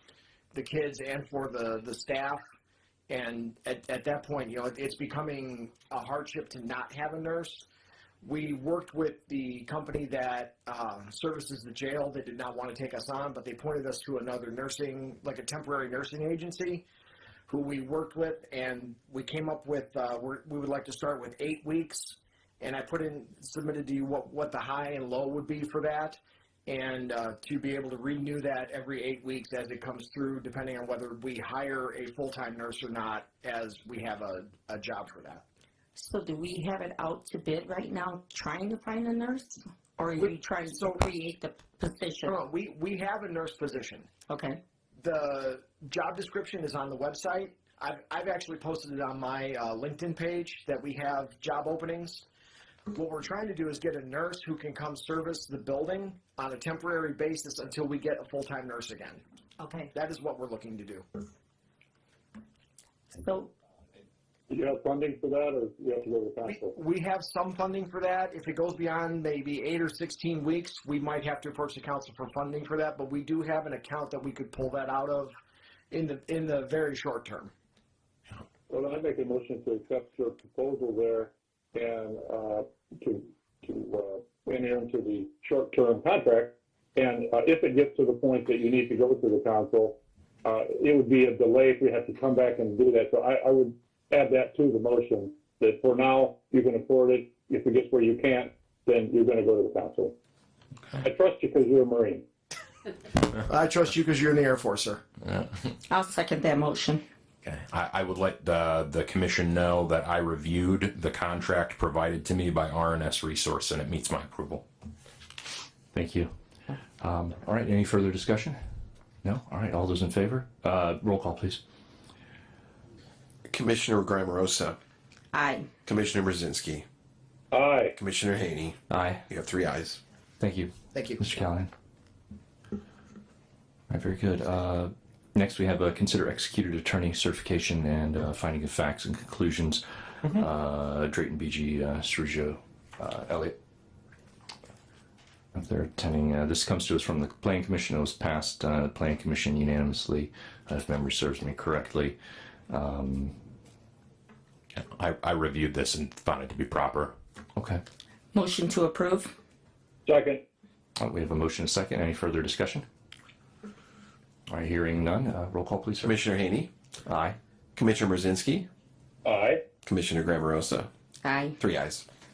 the kids and for the, the staff. And at, at that point, you know, it, it's becoming a hardship to not have a nurse. We worked with the company that um, services the jail. They did not want to take us on, but they pointed us to another nursing, like a temporary nursing agency, who we worked with, and we came up with uh, we're, we would like to start with eight weeks. And I put in submitted to you what what the high and low would be for that, and uh, to be able to renew that every eight weeks as it comes through, depending on whether we hire a full time nurse or not, as we have a, a job for that. So do we have it out to bid right now, trying to find a nurse? Or are you We- trying to so- Oh. create the position? No, no, we we have a nurse position. Okay, the job description is on the website. I've, I've actually posted it on my uh, LinkedIn page that we have job openings. What we're trying to do is get a nurse who can come service the building on a temporary basis until we get a full time nurse again. okay. That is what we're looking to do. So, Do you have funding for that, or you have to go to the We, council? we have some funding for that. If it goes beyond maybe eight or 16 weeks, we might have to approach the council for funding for that, but we do have an account that we could pull that out of in the, in the very short term. Well, I make a motion to accept your proposal there and, uh, to, to, uh, enter into the short-term contract. And, uh, if it gets to the point that you need to go to the council, uh, it would be a delay if we have to come back and do that. So I, I would add that to the motion, that for now, you can afford it. If it gets where you can't, then you're gonna go to the council. I trust you because you're a Marine. I trust you because you're in the Air Force, sir. I'll second that motion. Okay. I, I would let the, the commission know that I reviewed the contract provided to me by RNS Resource and it meets my approval. Thank you. Um, all right, any further discussion? No? All right, all those in favor? Uh, roll call, please. Commissioner Grammerosa, Aye. Commissioner Brzezinski, Aye. Commissioner Haney. Aye. You have three eyes. Thank you, Thank you. Mr. Callahan. All right, very good. Uh, next, we have uh, consider executed attorney certification and uh, finding of facts and conclusions. Uh, Drayton BG, uh, Sergio uh, Elliott. They're attending. Uh, this comes to us from the Plan Commission. It was passed uh, Plan Commission unanimously, uh, if memory serves me correctly. Um, I, I reviewed this and found it to be proper. Okay. Motion to approve? Second. All right, we have a motion and a second. Any further discussion? All right, hearing none. Uh, roll call, please. sir. Commissioner Haney, Aye. Commissioner Brzezinski, Aye. Commissioner Grammerosa, Aye. three eyes.